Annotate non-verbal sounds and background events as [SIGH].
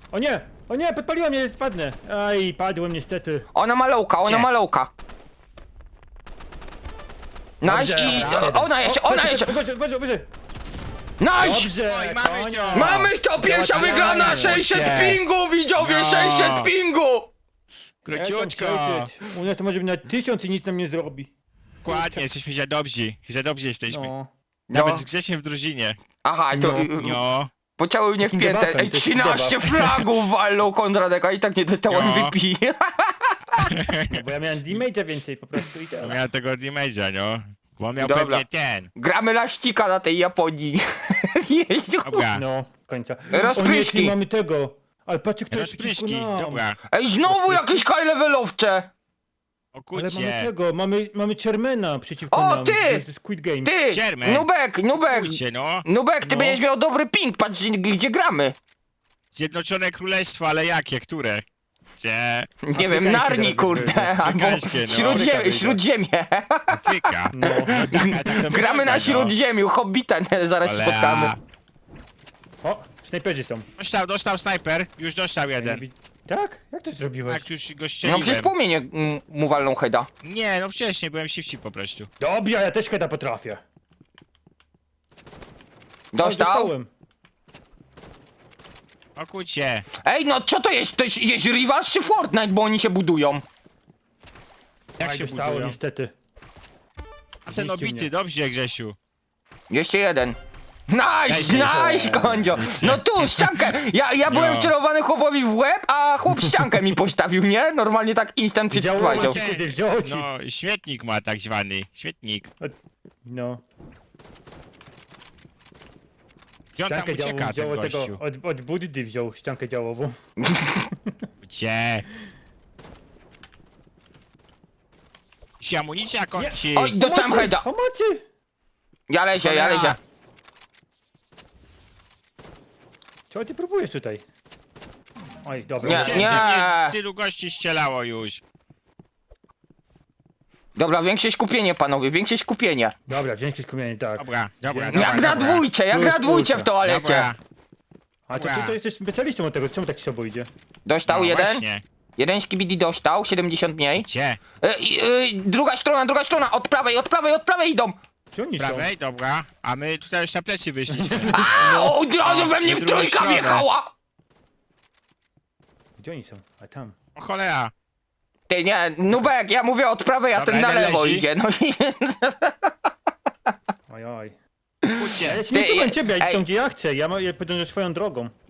O nie, o nie, podpaliła mnie, padnę. Aj, padłem niestety. Ona ma lowka, ona Gdzie? ma lowka. Nice Dobrze, i dobra. ona jeszcze, ona jeszcze. Wyżej. Nice! Dobrze, Oj, mamy koniec. to. Mamy to, pierwsza Dobra, wygrana, dobra. 600 Chodźcie. pingu, widzowie, No. 600 pingu! Króciutko. U nas to może być na tysiąc i nic nam nie zrobi. Dokładnie, jesteśmy za dobrzy. Za dobrzy jesteśmy. No. Nawet No. z Grzesiem w drużynie. Aha, to No, No. pociały mnie Takim wpięte. debuffem, Ej, to jest 13 debuff. flagów walną Konradek, a i tak nie dostałem No. VP. [LAUGHS] no, bo ja miałem damage'a więcej po prostu i tyle. Miałem tego damage'a, no. Bo on miał Dobra. pewnie ten. Gramy laścika na tej Japonii. [LAUGHS] Jeździu. Dobra. No, końca. Rozpryszki. O nie, czyli mamy tego. Ale patrzcie, kto jest Rozpryszki, przeciwko nam. dobra. Ej, znowu jakieś high levelowcze. O Ale mamy kurcie. tego, mamy, mamy Chairmana przeciwko O, nam. ty! To jest Squid Game. Ty, Siermen. Nubek, Nubek, Kurcie, no. Nubek, ty No. będziesz miał dobry ping, patrz gdzie gramy. Zjednoczone Królestwo, ale jakie? Które? Gdzie? Nie wiem, Narni, kurde, albo Afrykańskie, no. śródziemie, śródziemie. Afryka. No. No tak, tak to Gramy wygląda, na no. śródziemiu, hobbita zaraz się spotkamy. O, snajperzy są. Dostał, dostał snajper. Już dostał nie jeden. Tak? Jak to zrobiłeś? Tak, już go No przecież płomienie mm, mu walną heada. Nie, no wcześniej byłem siwci po prostu. Dobra, ja też heada potrafię. O, Dostał? dostałem. O kurcie. Ej, no co to jest? To jest, jest Rivals czy Fortnite, bo oni się budują? Jak się dostałem budują? niestety. A ten Zniszczył obity, mnie. dobrze Grzesiu. Jeszcze jeden. Nice, Dajcie nice, kondzio. No tu, ściankę. Ja, ja [LAUGHS] byłem No. wcelowany chłopowi w łeb, a chłop ściankę mi postawił, nie? Normalnie tak instant kiedy ci. No, śmietnik ma tak zwany. Śmietnik. No. Gdzie on tam Ściankę ucieka, działową ten wziął od tego, gościu? od, od Buddy wziął ściankę działową. [LAUGHS] Gdzie? Się amunicja kończy. Oj, dostałem Pomocy! heada. Pomocy! Ja leżę, ja leżę. Czego ty próbujesz tutaj? Oj, dobra. Nie. Gdzie? nie. Ty- Tylu gości strzelało już. Dobra, większe skupienie, panowie, większe skupienie. Dobra, większość kumienie, tak. Dobra, dobra, Jak dobra. Jak na dobra. dwójce, jak Plus na dwójce w toalecie. Dobra. A to Dobra. ty to jesteś specjalistą od tego, czemu tak się idzie? Dostał No, jeden, Właśnie. jeden skibidi dostał, 70 mniej. Gdzie? E, i, e, druga strona, druga strona, od prawej, od prawej, od prawej idą. Gdzie oni są? Prawej, dobra. A my tutaj już na plecy wyszliśmy. [LAUGHS] A, od razu we mnie w w drugą trójka stronę. wjechała. Gdzie oni są? A tam. O cholera. Ty nie, Nubek, ja mówię od prawej, a Dobra, ten na jeden lewo leży. idzie. No i [LAUGHS] Oj, oj. Ja się nie Ty, słucham ciebie, ja ej. tam gdzie ja chcę, ja, ma- ja podążę swoją drogą.